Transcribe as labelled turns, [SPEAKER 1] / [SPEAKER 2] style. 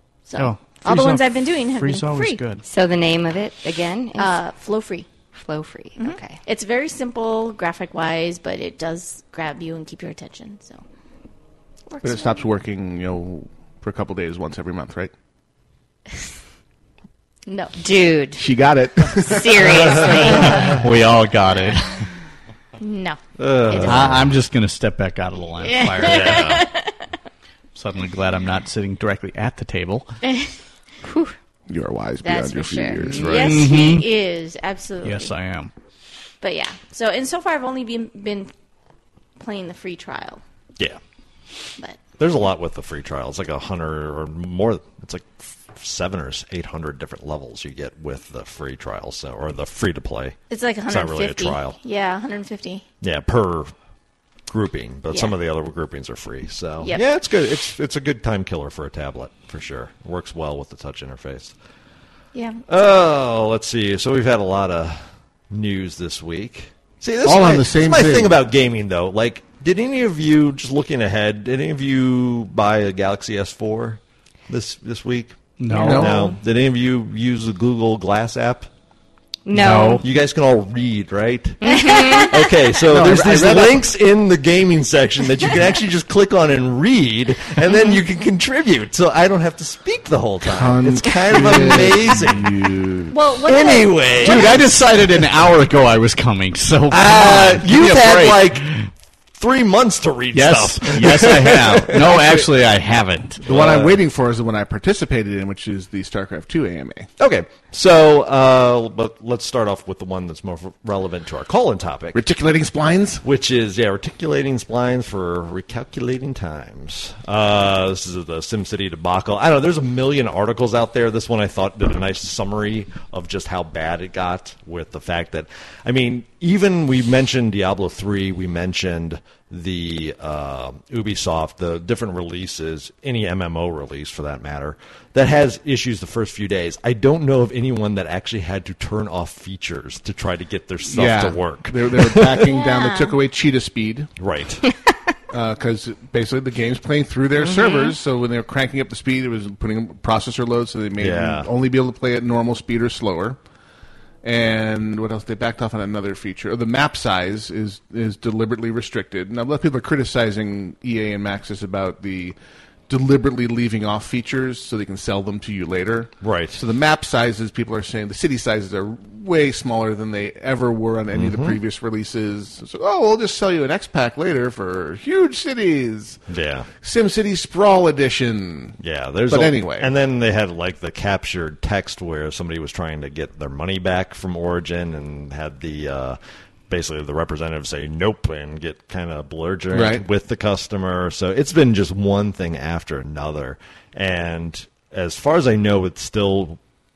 [SPEAKER 1] So
[SPEAKER 2] Oh,
[SPEAKER 1] all the
[SPEAKER 2] free's
[SPEAKER 1] ones
[SPEAKER 2] al-
[SPEAKER 1] I've been doing have
[SPEAKER 2] free's
[SPEAKER 1] been
[SPEAKER 2] always
[SPEAKER 1] free.
[SPEAKER 2] good.
[SPEAKER 3] So the name of it again is
[SPEAKER 1] Uh, flow free. Mm-hmm.
[SPEAKER 3] Flow Free. Okay.
[SPEAKER 1] It's very simple graphic wise, but it does grab you and keep your attention. So it works.
[SPEAKER 4] But it stops working, you know, for a couple days once every month, right?
[SPEAKER 1] no.
[SPEAKER 3] Dude,
[SPEAKER 4] She got it.
[SPEAKER 3] seriously.
[SPEAKER 2] We all got it.
[SPEAKER 1] No.
[SPEAKER 2] I, I'm just going to step back out of the line of fire. Suddenly glad I'm not sitting directly at the table.
[SPEAKER 4] you are wise
[SPEAKER 1] That's
[SPEAKER 4] beyond your
[SPEAKER 1] for
[SPEAKER 4] few
[SPEAKER 1] sure.
[SPEAKER 4] years.
[SPEAKER 1] Yes, he is. Absolutely.
[SPEAKER 2] Mm-hmm. Yes, I am.
[SPEAKER 1] But yeah, so and so far I've only been been playing the free trial,
[SPEAKER 5] Yeah.
[SPEAKER 1] but
[SPEAKER 5] There's a lot with the free trial. It's like a hundred or more. It's like f- seven or eight hundred different levels you get with the free trial, so or the free to play.
[SPEAKER 1] it's like 150.
[SPEAKER 5] It's not really a trial.
[SPEAKER 1] Yeah, 150.
[SPEAKER 5] Yeah, per grouping, but
[SPEAKER 1] Yeah.
[SPEAKER 5] some of the other groupings are free. So
[SPEAKER 1] Yep.
[SPEAKER 5] yeah, it's good. It's it's a good time killer for a tablet for sure. works well with the touch interface.
[SPEAKER 1] Yeah.
[SPEAKER 5] Oh, let's see. So we've had a lot of news this week. See, this
[SPEAKER 4] All
[SPEAKER 5] is
[SPEAKER 4] on
[SPEAKER 5] my,
[SPEAKER 4] the
[SPEAKER 5] this is
[SPEAKER 4] same
[SPEAKER 5] my
[SPEAKER 4] thing.
[SPEAKER 5] about gaming, though. Like, did any of you just looking ahead? Did any of you buy a Galaxy S4 this this week?
[SPEAKER 2] No.
[SPEAKER 4] No.
[SPEAKER 5] Did any of you use the Google Glass app?
[SPEAKER 3] no.
[SPEAKER 5] You guys can all read, right? okay, so there's
[SPEAKER 4] I
[SPEAKER 5] these
[SPEAKER 4] read up-
[SPEAKER 5] links in the gaming section that you can actually just click on and read, and then you can contribute. So I don't have to speak the whole time. It's kind of amazing.
[SPEAKER 1] Well, what did I-
[SPEAKER 5] Anyway,
[SPEAKER 2] Dude, I decided an hour ago I was coming, so.
[SPEAKER 5] Uh,
[SPEAKER 2] me
[SPEAKER 5] you've
[SPEAKER 2] a
[SPEAKER 5] had
[SPEAKER 2] break.
[SPEAKER 5] like three months to read
[SPEAKER 2] yes,
[SPEAKER 5] stuff.
[SPEAKER 2] yes, I have. No, actually, I haven't.
[SPEAKER 4] The one I'm waiting for is the one I participated in, which is the StarCraft 2 AMA.
[SPEAKER 5] Okay, so uh, but let's start off with the one that's more relevant to our colon topic,
[SPEAKER 4] Reticulating splines?
[SPEAKER 5] which is yeah, articulating splines for recalculating times. Uh, this is the SimCity debacle. I don't know. There's a million articles out there. This one I thought did a nice summary of just how bad it got with the fact that I mean, even we mentioned Diablo three, we mentioned the uh, Ubisoft, the different releases, any MMO release for that matter, that has issues the first few days. I don't know of anyone that actually had to turn off features to try to get their stuff to work.
[SPEAKER 4] They, were- they were backing down. They took away cheetah speed.
[SPEAKER 5] Right. Mm-hmm.
[SPEAKER 4] because basically the game's playing through their servers. So when they were cranking up the speed, it was putting processor load, so they made
[SPEAKER 5] Yeah.
[SPEAKER 4] them only be able to play at normal speed or slower. And what else? They backed off on another feature. The map size is is deliberately restricted. And a lot of people are criticizing EA and Maxis about the deliberately leaving off features so they can sell them to you later.
[SPEAKER 5] Right.
[SPEAKER 4] So the map sizes, people are saying the city sizes are way smaller than they ever were on any of the
[SPEAKER 5] Mhm.
[SPEAKER 4] previous releases. So, oh, we'll just sell you an X pack later for huge cities.
[SPEAKER 5] Yeah.
[SPEAKER 4] SimCity Sprawl Edition.
[SPEAKER 5] Yeah, there's.
[SPEAKER 4] Mm. But
[SPEAKER 5] a-
[SPEAKER 4] anyway.
[SPEAKER 5] and then they had like the captured text where somebody was trying to get their money back from Origin and had the uh, basically the representative say nope and get kind of belligerent
[SPEAKER 4] Right.
[SPEAKER 5] with the customer. So it's been just one thing after another, and as far as I know, it still